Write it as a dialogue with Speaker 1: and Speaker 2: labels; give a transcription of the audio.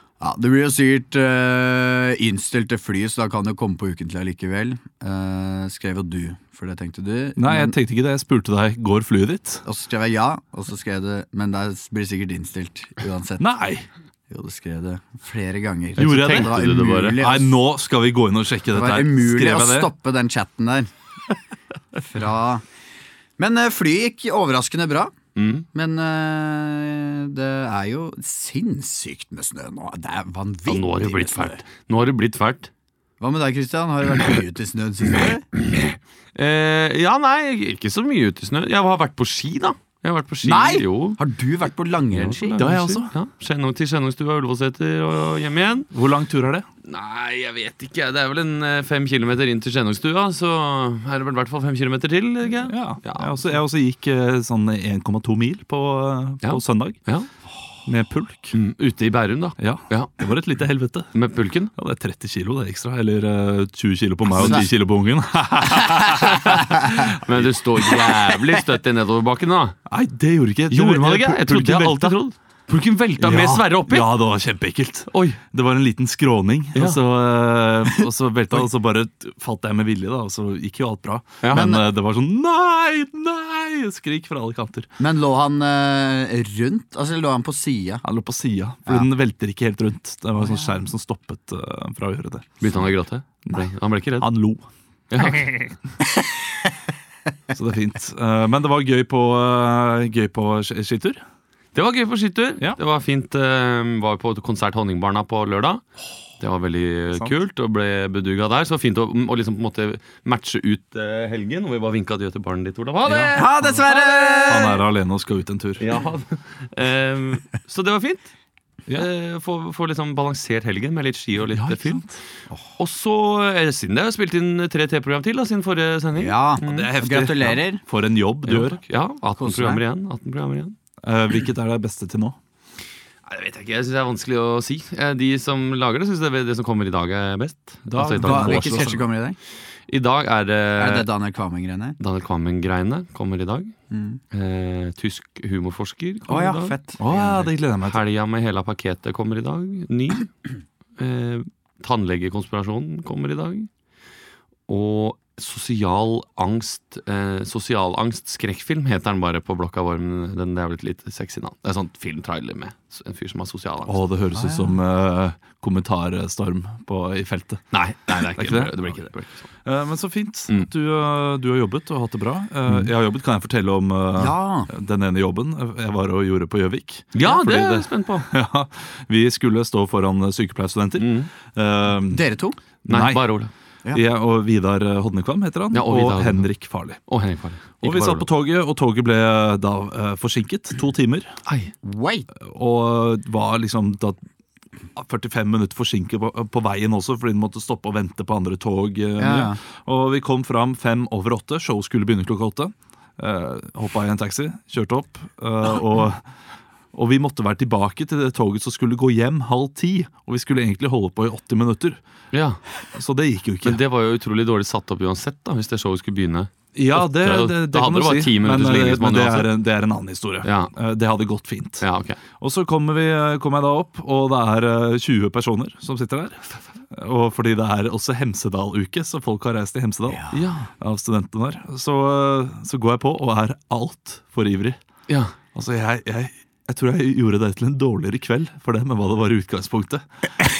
Speaker 1: ja, Det blir jo sikkert eh, innstilt til fly, så da kan det jo komme på ukentlig allikevel. Eh, skrev jo du, for det tenkte du.
Speaker 2: Nei, jeg
Speaker 1: men,
Speaker 2: tenkte ikke det. Jeg spurte deg går flyet ditt.
Speaker 1: og så skrev jeg ja, og så skrev du Men det blir sikkert innstilt uansett.
Speaker 2: Nei!
Speaker 1: Jo, du skrev det flere ganger.
Speaker 2: Gjorde jeg det?
Speaker 1: var
Speaker 3: Tenkte du det bare?
Speaker 1: umulig,
Speaker 2: Nei,
Speaker 1: ass.
Speaker 2: nå skal vi gå inn og
Speaker 1: Det
Speaker 2: sjekke dette.
Speaker 1: var
Speaker 2: her.
Speaker 1: umulig
Speaker 2: Skrev
Speaker 1: å
Speaker 2: jeg det?
Speaker 1: stoppe den chatten der. Fra Men eh, flyet gikk overraskende bra.
Speaker 3: Mm.
Speaker 1: Men eh, det er jo sinnssykt med snø nå. Det er
Speaker 3: ja.
Speaker 1: vanvittig
Speaker 3: Nå har det
Speaker 1: med
Speaker 3: blitt
Speaker 1: snø.
Speaker 3: fælt. Nå har det blitt fælt.
Speaker 1: Hva med deg, Christian? Har du vært mye ute i snøen siste?
Speaker 3: Eh, ja, nei, ikke så mye ute i snø. Jeg har vært på ski, da. Jeg har vært på ski,
Speaker 1: Nei!
Speaker 3: jo.
Speaker 1: Har du vært på langrennsski?
Speaker 2: Det har jeg også.
Speaker 3: Ja. Skjennung til Skjennungstua, Ullevålseter og hjem igjen.
Speaker 2: Hvor lang tur er det?
Speaker 3: Nei, jeg vet ikke. jeg. Det er vel en eh, fem kilometer inn til Skjennungstua, så er det vel i hvert fall fem kilometer til. Ikke?
Speaker 2: Ja.
Speaker 3: Ja.
Speaker 2: Jeg, også, jeg også gikk eh, sånn 1,2 mil på, eh, på
Speaker 3: Ja.
Speaker 2: søndag
Speaker 3: Ja.
Speaker 2: med pulk.
Speaker 3: Mm, ute i Bærum, da.
Speaker 2: Ja,
Speaker 3: Ja,
Speaker 2: det var et lite helvete.
Speaker 3: Med pulken.
Speaker 2: Ja, det er 30 kilo det ekstra, eller eh, 20 kilo på meg og
Speaker 1: Altså,
Speaker 2: 10 kilo på ungen.
Speaker 3: Men du står jævlig støtt i nedoverbakken, da.
Speaker 2: Nei, det gjorde ikke. Det
Speaker 3: Gjorde man det ikke?
Speaker 2: eh, pul-
Speaker 3: Jeg trodde
Speaker 2: pulken
Speaker 3: jeg alltid
Speaker 2: velta.
Speaker 3: trodd. Pulken velta med Sverre oppi.
Speaker 2: Ja, det var kjempeekkelt.
Speaker 3: Oi.
Speaker 2: Det var en liten skråning,
Speaker 3: Ja.
Speaker 2: og, så, eh, og så velta, og så bare t- falt jeg med vilje, da, og så gikk jo alt bra.
Speaker 3: Ja.
Speaker 2: Men eh, det var sånn nei, nei! Skrik fra alle kanter.
Speaker 1: Men lå han eh, rundt? Altså, lå han på sida?
Speaker 2: Han lå på sida, for
Speaker 1: Ja.
Speaker 2: den velter ikke helt rundt. Det var en sånn skjerm som stoppet eh, fra å gjøre det.
Speaker 3: Begynte han å gråte? Ble, han ble ikke redd?
Speaker 2: Han lo.
Speaker 3: Ja.
Speaker 2: Så det er fint. Eh, Men det var gøy på, eh, gøy på sk- skitur.
Speaker 3: Det var gøy på skitur.
Speaker 2: Ja.
Speaker 3: Det var fint. eh, var på konsert Honningbarna på lørdag. Det var veldig
Speaker 2: Sant.
Speaker 3: kult og ble beduga der. Så det var fint å, å liksom på en måte matche ut eh, helgen. Og vi bare vinka adjø til barnet ditt, Olav. Ha det!
Speaker 1: Ha det, Sverre!
Speaker 2: Han er alene og skal ut en tur.
Speaker 3: Ja. Ehm, så det var fint.
Speaker 2: Ja.
Speaker 3: Eh, få, få liksom balansert helgen med litt ski og litt
Speaker 2: Ja,
Speaker 3: eh,
Speaker 2: ikke
Speaker 3: film.
Speaker 2: sant?
Speaker 3: Og så, eh, siden det, har jeg spilt inn tre T-program til da, siden forrige sending.
Speaker 1: Ja,
Speaker 2: Det er Mm. heftig.
Speaker 1: gratulerer.
Speaker 2: Ja, For en jobb du
Speaker 3: Ja,
Speaker 2: gjør.
Speaker 3: takk. ja 18
Speaker 1: Koser deg.
Speaker 3: programmer igjen. 18 programmer igjen.
Speaker 2: Eh, Hvilket er det beste til nå?
Speaker 3: Nei, det vet jeg ikke. Jeg syns det er vanskelig å si. Eh, De som lager det, syns det, det som kommer i dag, er best. Altså,
Speaker 2: Da-
Speaker 1: Hva,
Speaker 3: i, dag,
Speaker 1: hvilke sketsjer kommer i dag?
Speaker 3: I dag er det,
Speaker 1: Er det Daniel Kvammen-greiene?
Speaker 3: Daniel Kvammen-greiene kommer i dag.
Speaker 1: Mm.
Speaker 3: Eh, tysk humorforsker
Speaker 1: Å
Speaker 3: kommer
Speaker 1: ja,
Speaker 3: i dag.
Speaker 1: fett.
Speaker 2: Å ja, det gleder jeg meg til.
Speaker 3: Helga med hele pakketet kommer i dag. Ny. Eh, Tannlegekonspirasjonen kommer i dag. Og sosial angst eh, Sosial angst skrekkfilm heter den bare på blokka vår. Men den, det er vel et litt sexy navn. Det er sånn filmtrailer med s- en fyr som har sosial angst.
Speaker 2: Å, det høres ut som eh, kommentarstorm på, i feltet.
Speaker 3: Nei, nei, det er ikke det.
Speaker 2: det?
Speaker 3: Det blir ikke det. det, blir ikke sånn.
Speaker 2: Eh, men så fint.
Speaker 3: Mm.
Speaker 2: Du, eh, du har jobbet og hatt det bra. Eh, Jeg har jobbet, kan jeg fortelle om eh,
Speaker 1: Ja.
Speaker 2: den ene jobben jeg var og gjorde på Gjøvik?
Speaker 3: Ja,
Speaker 2: Fordi
Speaker 3: det er jeg spent på.
Speaker 2: ja, Vi skulle stå foran eh, sykepleierstudenter. Eh,
Speaker 1: Dere to?
Speaker 3: Mm. Nei,
Speaker 2: Nei.
Speaker 3: bare Ola.
Speaker 1: Ja.
Speaker 2: Jeg og Vidar Hodnekvam heter han,
Speaker 3: Ja,
Speaker 2: og,
Speaker 3: og Vidar Hodnekvam.
Speaker 2: Henrik Farli.
Speaker 3: Og Henrik Farley.
Speaker 2: Og vi satt på toget, og toget ble da eh, forsinket to timer.
Speaker 3: Ai.
Speaker 1: Wait!
Speaker 2: Og var liksom da 45 minutter forsinket på, på veien også, fordi den måtte stoppe og vente på andre tog. eh,
Speaker 1: Ja, ja.
Speaker 2: Og vi kom fram fem over åtte, show skulle begynne klokka åtte. Uh, Hoppa i en taxi, kjørte opp. eh, og, og vi måtte være tilbake til det toget som skulle gå hjem halv ti. Og vi skulle egentlig holde på i 80 minutter,
Speaker 3: Ja.
Speaker 2: så det gikk jo ikke.
Speaker 3: Men det var jo utrolig dårlig satt opp uansett, da, hvis det showet skulle begynne.
Speaker 2: Ja, det,
Speaker 3: Åtte,
Speaker 2: det, det, kan
Speaker 3: da
Speaker 2: du
Speaker 3: hadde det bare
Speaker 2: si.
Speaker 3: ti minutters
Speaker 2: Men, eh, men
Speaker 3: ligningsmann
Speaker 2: det,
Speaker 3: uansett.
Speaker 2: er en, det er en annen historie.
Speaker 3: Ja.
Speaker 2: Eh, Det hadde gått fint.
Speaker 3: Ja, ok.
Speaker 2: Og så kommer vi, kom jeg da opp, og det er eh, 20 personer som sitter der. Og fordi det er også Hemsedal-uke, så folk har reist til Hemsedal
Speaker 3: Ja.
Speaker 2: av studentene der, så, eh, så går jeg på og er altfor ivrig.
Speaker 3: ja.
Speaker 2: Altså, jeg, jeg, jeg tror jeg gjorde det til en dårligere kveld for dem enn hva det var i utgangspunktet.